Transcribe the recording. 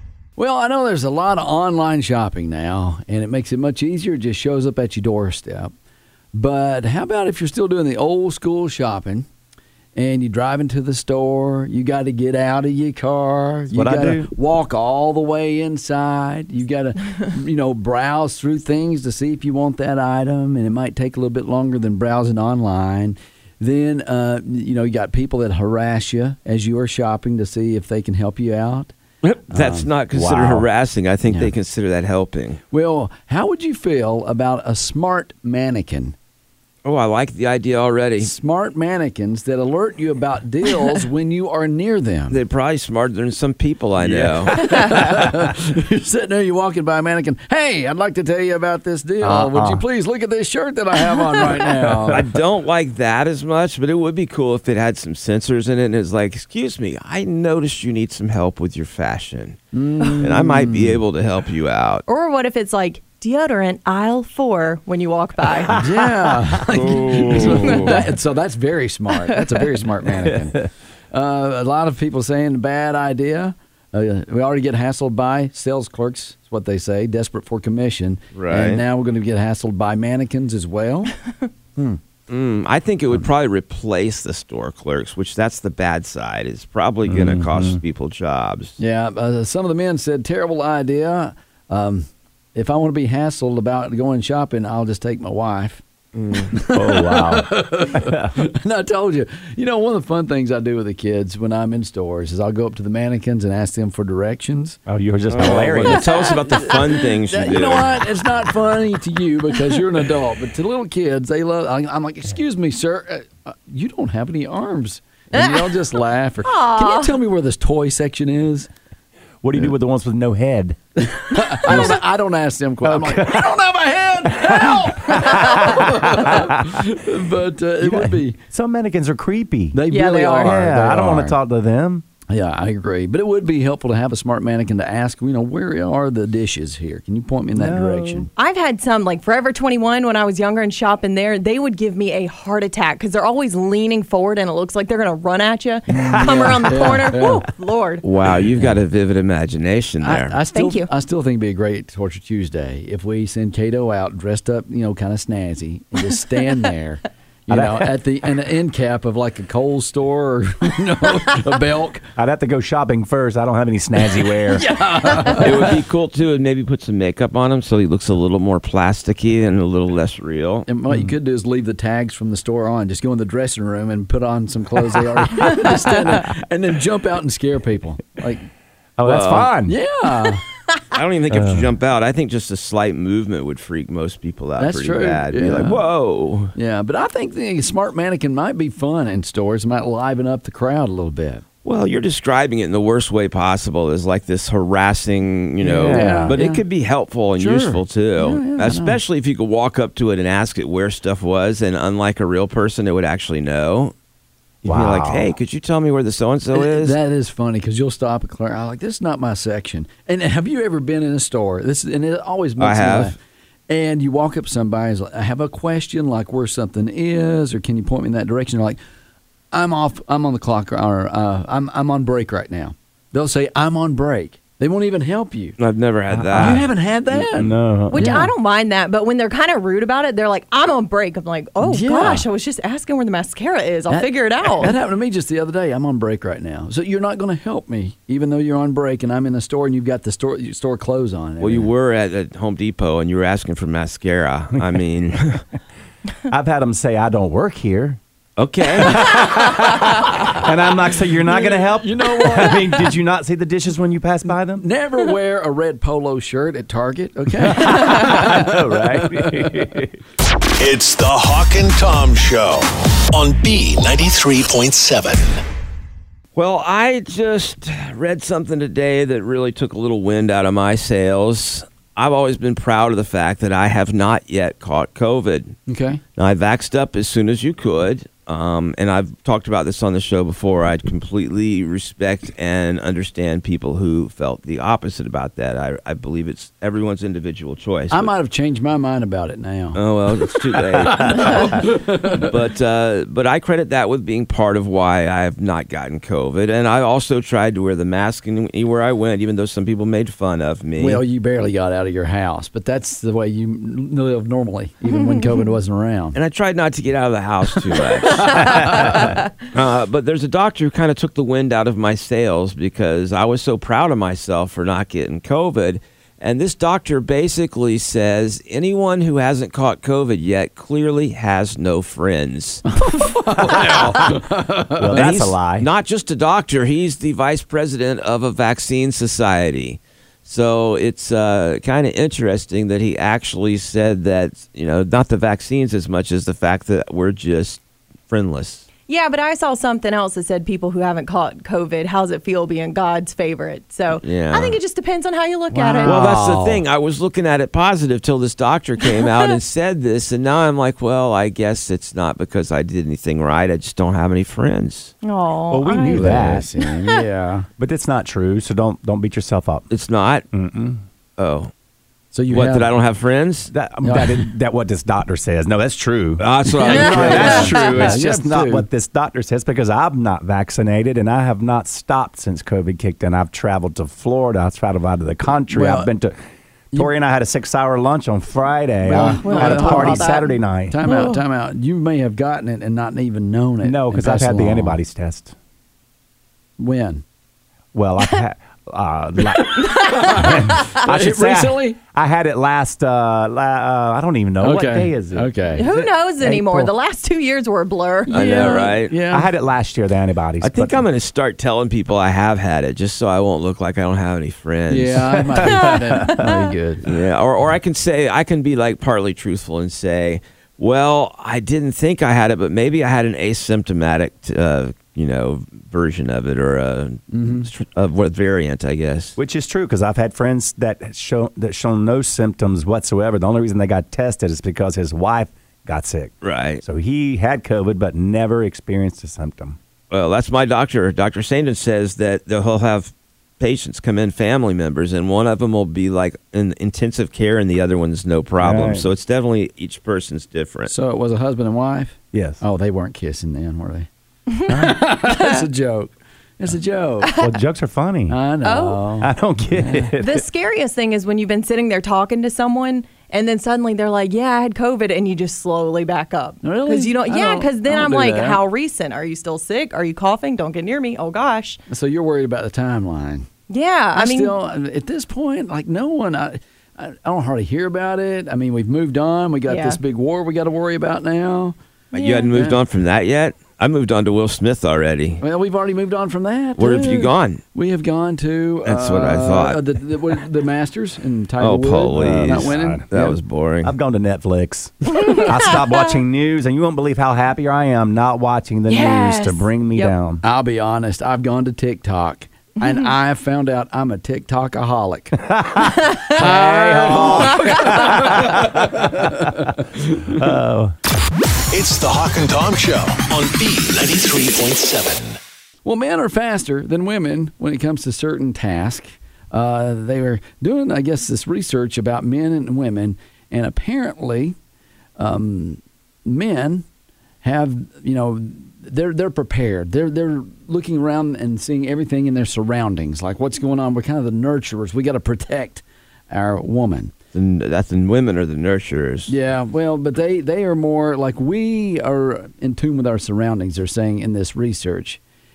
Well, I know there's a lot of online shopping now, and it makes it much easier. It just shows up at your doorstep. But how about if you're still doing the old school shopping and you drive into the store, you got to get out of your car, you what I got to do. walk all the way inside, you got to, you know, browse through things to see if you want that item, and it might take a little bit longer than browsing online. Then, uh, you know, you got people that harass you as you are shopping to see if they can help you out. That's not considered wow. harassing. I think Yeah. they consider that helping. Well, how would you feel about a smart mannequin? Oh, I like the idea already. Smart mannequins that alert you about deals when you are near them. They're probably smarter than some people I know. You're sitting there, you're walking by a mannequin. Hey, I'd like to tell you about this deal. Uh-huh. Would you please look at this shirt that I have on right I now? don't like that as much, but it would be cool if it had some sensors in it and it's like, excuse me, I noticed you need some help with your fashion. And I might be able to help you out. Or what if it's like deodorant aisle four when you walk by? yeah. Oh. so, that- so that's very smart. That's a very smart mannequin. Uh, a lot of people saying bad idea. Uh, we already get hassled by sales clerks. Is what they say, desperate for commission. Right. And now we're going to get hassled by mannequins as well. Mm, I think it would probably replace the store clerks, which that's the bad side. It's probably going to cost people jobs. Yeah, uh, some of the men said terrible idea. Um, if I want to be hassled about going shopping, I'll just take my wife. Oh wow! And I told you, you know, one of the fun things I do with the kids when I'm in stores is I'll go up to the mannequins and ask them for directions. Oh, you were just Hilarious. hilarious. tell us about the fun things you That- do. you know what? It's not funny to you because you're an adult, but to little kids, they love. I- I'm like, excuse me, sir, uh, uh, you don't have any arms, and they'll just laugh. Or, Can you tell me where this toy section is? What do you do with the ones with no head? I don't, I don't ask them questions. I'm like, I don't have a head. Help! but uh, it would be. Some mannequins are creepy. They Yeah, really they are. yeah, I don't want to talk to them. Yeah, I agree. But it would be helpful to have a smart mannequin to ask, you know, where are the dishes here? Can you point me in that direction? I've had some like Forever 21 when I was younger and shopping there, they would give me a heart attack because they're always leaning forward and it looks like they're going to run at you, come around the Mm, yeah, corner. yeah. Woo, Lord. Wow, you've got a vivid imagination there. I, I still, Thank you. I still think it'd be a great Torture Tuesday if we send Cato out dressed up, you know, kind of snazzy, and just stand there, you know, at the an end cap of like a Kohl's store or you know, a Belk. I'd have to go shopping first. I don't have any snazzy wear. it would be cool too, and maybe put some makeup on him so he looks a little more plasticky and a little less real. And what you could do is leave the tags from the store on. Just go in the dressing room and put on some clothes they already just stand there, and then jump out and scare people. Like, Oh, that's fine. yeah, I don't even think if you jump out, I think just a slight movement would freak most people out That's pretty true, bad. Be like, yeah. whoa. yeah. But I think the smart mannequin might be fun in stores. It might liven up the crowd a little bit. Well, you're describing it in the worst way possible as like this harassing, you know, Yeah. but Yeah. it could be helpful and Sure. useful too. Yeah, yeah, I Especially if you could walk up to it and ask it where stuff was, and unlike a real person, it would actually know. You'd be like, Wow. hey, could you tell me where the so and so It- is? That is funny because you'll stop at Claire. I'm like, this is not my section. And have you ever been in a store? This and it always makes me I have. laugh. And you walk up to somebody, and like, I have a question like where something is, or can you point me in that direction? They're like, I'm off. I'm on the clock, or uh, I'm I'm on break right now. They'll say I'm on break. They won't even help you. I've never had you that. haven't had that. No. Which Yeah. I don't mind that, but when they're kind of rude about it, they're like, I'm on break. I'm like, oh Yeah. gosh, I was just asking where the mascara is. I'll That- figure it out. That happened to me just the other day. I'm on break right now, so you're not going to help me, even though you're on break and I'm in the store and you've got the store store clothes on. and Well, you everything. were at, at Home Depot and you were asking for mascara. I mean, I've had them say I don't work here, okay. and I'm like, so you're not going to help? You know what? I mean, did you not see the dishes when you passed by them? Never wear a red polo shirt at Target, okay? No, right? It's the Hawk and Tom Show on B93.7. well, I just read something today that really took a little wind out of my sails. I've always been proud of the fact that I have not yet caught COVID. okay. Now, I vaxxed up as soon as you could. Um, and I've talked about this on the show before. I completely respect and understand people who felt the opposite about that. I, I believe it's everyone's individual choice. I but- might have changed my mind about it now. Uh, Oh well, it's too late. but uh, but I credit that with being part of why I have not gotten COVID, and I also tried to wear the mask anywhere I went, even though some people made fun of me. Well, you barely got out of your house, but that's the way you n- live normally, even when COVID wasn't around. and I tried not to get out of the house too much. uh, but there's a doctor who kind of took the wind out of my sails because I was so proud of myself for not getting COVID. And this doctor basically says anyone who hasn't caught COVID yet clearly has no friends. Well, And that's a he's lie. Not just a doctor, he's the vice president of a vaccine society. So it's uh, kind of interesting that he actually said that, you know, not the vaccines as much as the fact that we're just friendless. Yeah, but I saw something else that said people who haven't caught COVID, how's it feel being God's favorite? So Yeah. I think it just depends on how you look at it. Well, that's Oh. the thing. I was looking at it positive till this doctor came out and said this. And now I'm like, well, I guess it's not because I did anything right. I just don't have any friends. Aw, Well, we I- knew that. Bless him, yeah. But it's not true, so don't don't beat yourself up. It's not. Mm-mm. Oh. So you what, have, that I don't have friends? That No. that, is, that what this doctor says. No, that's true. That's what I was No, trying to that's true. It's Yeah, just you have not to. what this doctor says because I'm not vaccinated and I have not stopped since COVID kicked in. I've traveled to Florida. I've traveled out of the country. Well, I've been to. Tori and I had a six-hour lunch on Friday. Well, I we don't had wanna a talk party about that. Saturday night. Time out, time out. You may have gotten it and not even known it. No, and because I've passed had the along. antibodies test. When? Well, I've had. Uh, la- I It I- recently? I, had it last. Uh, la- uh, I don't even know what day is it. Okay. Who knows anymore? April. The last two years were a blur. I know, right? Yeah. I had it last year. The antibodies. I think but- I'm going to start telling people I have had it just so I won't look like I don't have any friends. Yeah, I might have had it. Very good. Yeah. Or, or I can say, I can be like partly truthful and say, well, I didn't think I had it, but maybe I had an asymptomatic, uh, you know, version of it or a, a what variant, I guess. Which is true because I've had friends that show that shown no symptoms whatsoever. The only reason they got tested is because his wife got sick. Right. So he had COVID but never experienced a symptom. Well, that's my doctor. Dr. Sandin says that they'll- he'll have patients come in, family members, and one of them will be like in intensive care and the other one's no problem. Right. So it's definitely each person's different. So it was a husband and wife? Yes. Oh, they weren't kissing then, were they? That's a joke. It's a joke. Well, jokes are funny. Uh, I know. I don't get it. The scariest thing is when you've been sitting there talking to someone and then suddenly they're like, "Yeah, I had COVID," and you just slowly back up. Really? Because you don't. I Yeah. don't- Because I then don't I'm do like, that. "How recent? Are you still sick? Are you coughing? Don't get near me. Oh gosh." So you're worried about the timeline. Yeah. I, mean, still, at this point, like no one, I, I, I don't hardly hear about it. I mean, we've moved on. We got Yeah. this big war we got to worry about now. You hadn't moved on from that yet? I moved on to Will Smith already. Well, we've already moved on from that. Where have you too. gone? We have gone to. That's what I uh, thought. The, the, what- the Masters and Tiger Oh, Woods uh, uh, please. not winning. That was boring. I've gone to Netflix. I stopped watching news, and you won't believe how happy I am not watching the Yes. news to bring me Yep. down. I'll be honest. I've gone to TikTok, and I have found out I'm a TikTokaholic. It's the Hawk and Tom Show on B93.7. Well, men are faster than women when it comes to certain tasks. Uh, they were doing, I guess, this research about men and women, and apparently, um, men have, you know, they're they're prepared. They're they're looking around and seeing everything in their surroundings, like what's going on. We're kind of the nurturers. We got to protect our woman. And that's the women are the nurturers. Yeah, well, but they they are more like we are in tune with our surroundings. They're saying in this research,